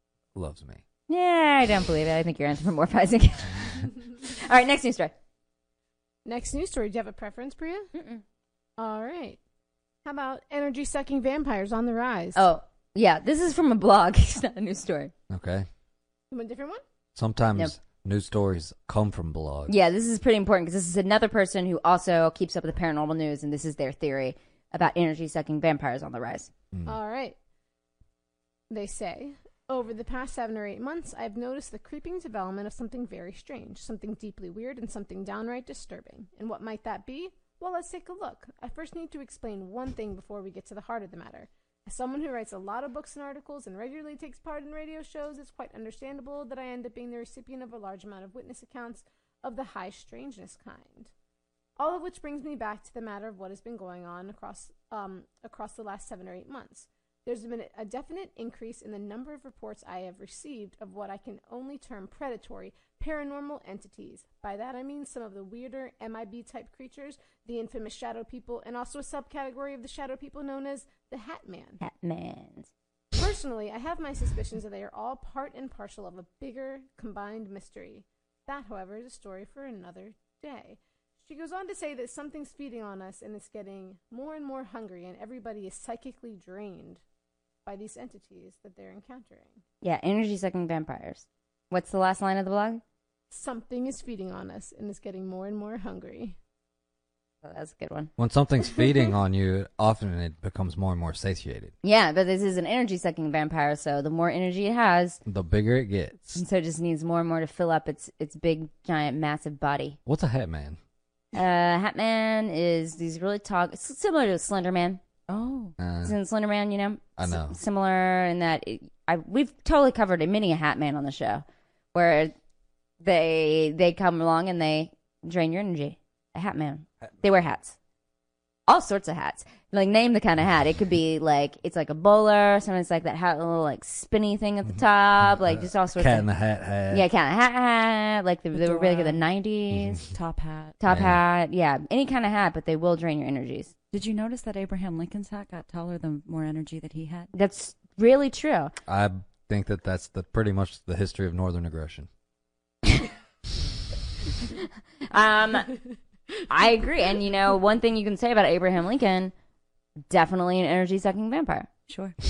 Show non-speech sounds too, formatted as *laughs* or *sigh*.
loves me. Yeah, I don't believe it. I think you're anthropomorphizing. *laughs* all right, next news story. Next news story. Do you have a preference, Priya? All right. How about energy sucking vampires on the rise? Oh, yeah, this is from a blog. *laughs* it's not a news story. Okay. You want a different one? Sometimes news stories come from blogs. Yeah, this is pretty important because this is another person who also keeps up with the paranormal news, and this is their theory about energy sucking vampires on the rise. Mm. All right. They say, over the past seven or eight months, I've noticed the creeping development of something very strange, something deeply weird, and something downright disturbing. And what might that be? Well, let's take a look. I first need to explain one thing before we get to the heart of the matter. As someone who writes a lot of books and articles and regularly takes part in radio shows, it's quite understandable that I end up being the recipient of a large amount of witness accounts of the high strangeness kind. All of which brings me back to the matter of what has been going on across um, across the last seven or eight months. There's been a definite increase in the number of reports I have received of what I can only term predatory paranormal entities. By that I mean some of the weirder MIB type creatures, the infamous shadow people, and also a subcategory of the shadow people known as the Hat Man. Catmans. Personally, I have my suspicions that they are all part and parcel of a bigger combined mystery. That, however, is a story for another day. She goes on to say that something's feeding on us and it's getting more and more hungry, and everybody is psychically drained by these entities that they're encountering. Yeah, energy sucking vampires. What's the last line of the blog? Something is feeding on us and is getting more and more hungry. Oh, that's a good one. When something's feeding on you, often it becomes more and more satiated. Yeah, but this is an energy sucking vampire, so the more energy it has, The bigger it gets. and so it just needs more and more to fill up its its big, giant, massive body. What's a hat man? Uh, Hatman is these really tall, it's similar to a Slender Man. Oh, Uh, It's in Slender Man, you know? I know. S- similar in that it, I, we've totally covered a mini a Hat Man on the show where they they come along and they drain your energy. A Hat Man. They wear hats. All sorts of hats. Like name the kind of hat. It could *laughs* be like it's like a bowler. Sometimes it's like that hat, little like spinny thing at the top. Like just all sorts Mm-hmm. Uh, cat of in the hat hat. yeah, kind of hat, hat. Like they, they were big in the Fedora. 90s top hat. Top Mm-hmm. Yeah. hat, yeah, any kind of hat, but they will drain your energies. Did you notice that Abraham Lincoln's hat got taller the more energy that he had? That's really true. I think that that's the pretty much the history of northern aggression. Um, *laughs* I agree. And you know, one thing you can say about Abraham Lincoln, definitely an energy sucking vampire. Sure.